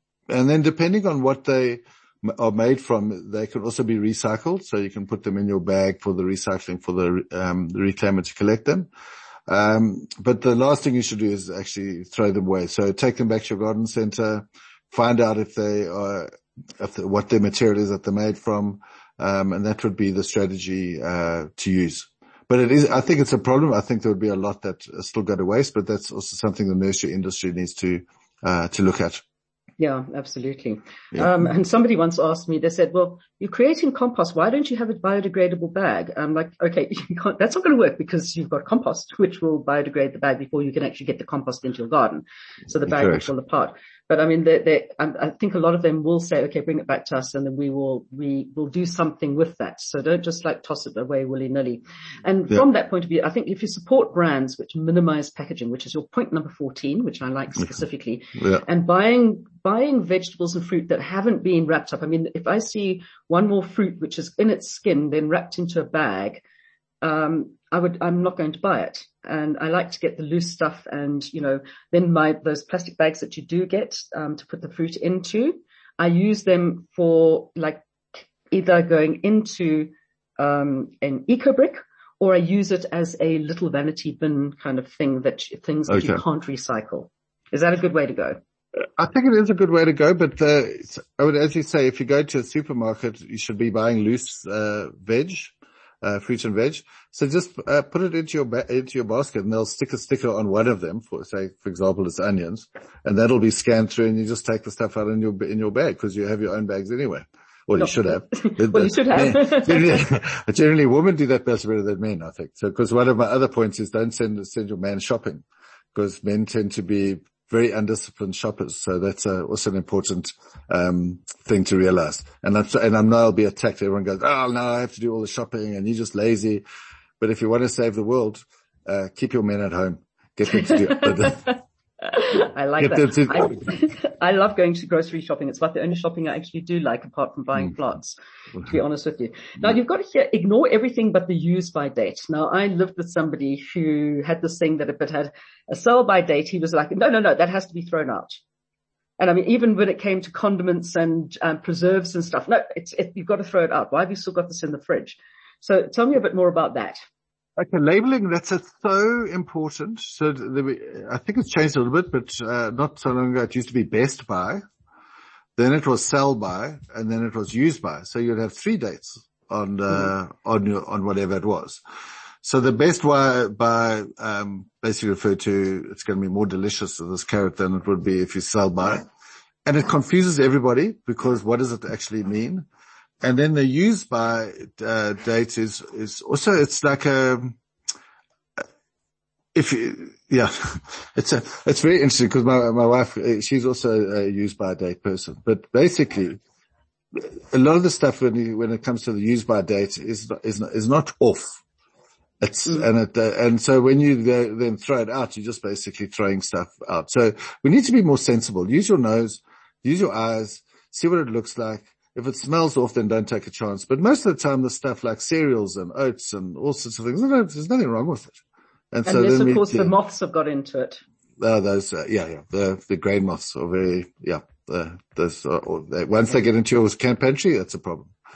and then depending on what they are made from, they can also be recycled. So you can put them in your bag for the recycling for the, um, the reclaimer to collect them. Um, but the last thing you should do is actually throw them away. So take them back to your garden center, find out if they are, if the, what their material is that they're made from. Um, and that would be the strategy, uh, to use. But it is, I think it's a problem. I think there would be a lot that still go to waste, but that's also something the nursery industry needs to, uh, to look at. Yeah, absolutely. Yeah. Um, and somebody once asked me, they said, well, you're creating compost. Why don't you have a biodegradable bag? I'm like, okay, that's not going to work because you've got compost, which will biodegrade the bag before you can actually get the compost into your garden. So the bag will fall apart. But I mean, they, they, I think a lot of them will say, okay, bring it back to us and then we will, we will do something with that. So don't just like toss it away willy nilly. And yeah. from that point of view, I think if you support brands which minimize packaging, which is your point number 14, which I like specifically, yeah. and buying, buying vegetables and fruit that haven't been wrapped up. I mean, if I see one more fruit which is in its skin, then wrapped into a bag, um, I would, I'm not going to buy it. And I like to get the loose stuff and, you know, then my, those plastic bags that you do get, um, to put the fruit into, I use them for like either going into, um, an eco brick or I use it as a little vanity bin kind of thing that things that you can't recycle. Is that a good way to go? I think it is a good way to go, but uh, I would, as you say, if you go to a supermarket, you should be buying loose uh, veg uh, fruit and veg. So just uh, put it into your ba- into your basket, and they'll stick a sticker on one of them. For say, for example, it's onions, and that'll be scanned through, and you just take the stuff out in your in your bag because you have your own bags anyway. Well, you should have. well, you should have. generally, generally, women do that better than men, I think. So, because one of my other points is don't send send your man shopping, because men tend to be very undisciplined shoppers. So that's uh, also an important um, thing to realize. And I'm, and I know I'll be attacked. Everyone goes, "Oh no, I have to do all the shopping, and you're just lazy." But if you want to save the world, uh, keep your men at home. Get them to do it. I like that. I, I, love going to grocery shopping. It's about the only shopping I actually do like apart from buying mm. plants, to be honest with you. Now you've got to hear, ignore everything but the use by date. Now I lived with somebody who had this thing that if it had a sell by date, he was like, no, no, no, that has to be thrown out. And I mean, even when it came to condiments and um, preserves and stuff, no, it's, it, you've got to throw it out. Why have you still got this in the fridge? So tell me a bit more about that. Okay, labeling, that's a, so important. So I think it's changed a little bit, but uh, not so long ago it used to be best by, then it was sell by, and then it was used by. So you'd have three dates on, uh, mm on your, on whatever it was. So the best by, by, um, basically referred to, it's going to be more delicious of this carrot than it would be if you sell by. And it confuses everybody because what does it actually mean? And then the use by uh, date is, is also, it's like a, if you, yeah, it's a, it's very interesting because my, my wife, she's also a use by date person, but basically a lot of the stuff when you, when it comes to the use by date is, is, is not off. It's, mm. and it, uh, and so when you then throw it out, you're just basically throwing stuff out. So we need to be more sensible. Use your nose, use your eyes, see what it looks like if it smells off, then don't take a chance. But most of the time, the stuff like cereals and oats and all sorts of things, there's nothing wrong with it. And, and so of course, the moths have got into it. uh, those, uh, yeah, yeah, the, the grain moths are very, yeah, the, those, uh, once they get into your camp pantry, that's a problem.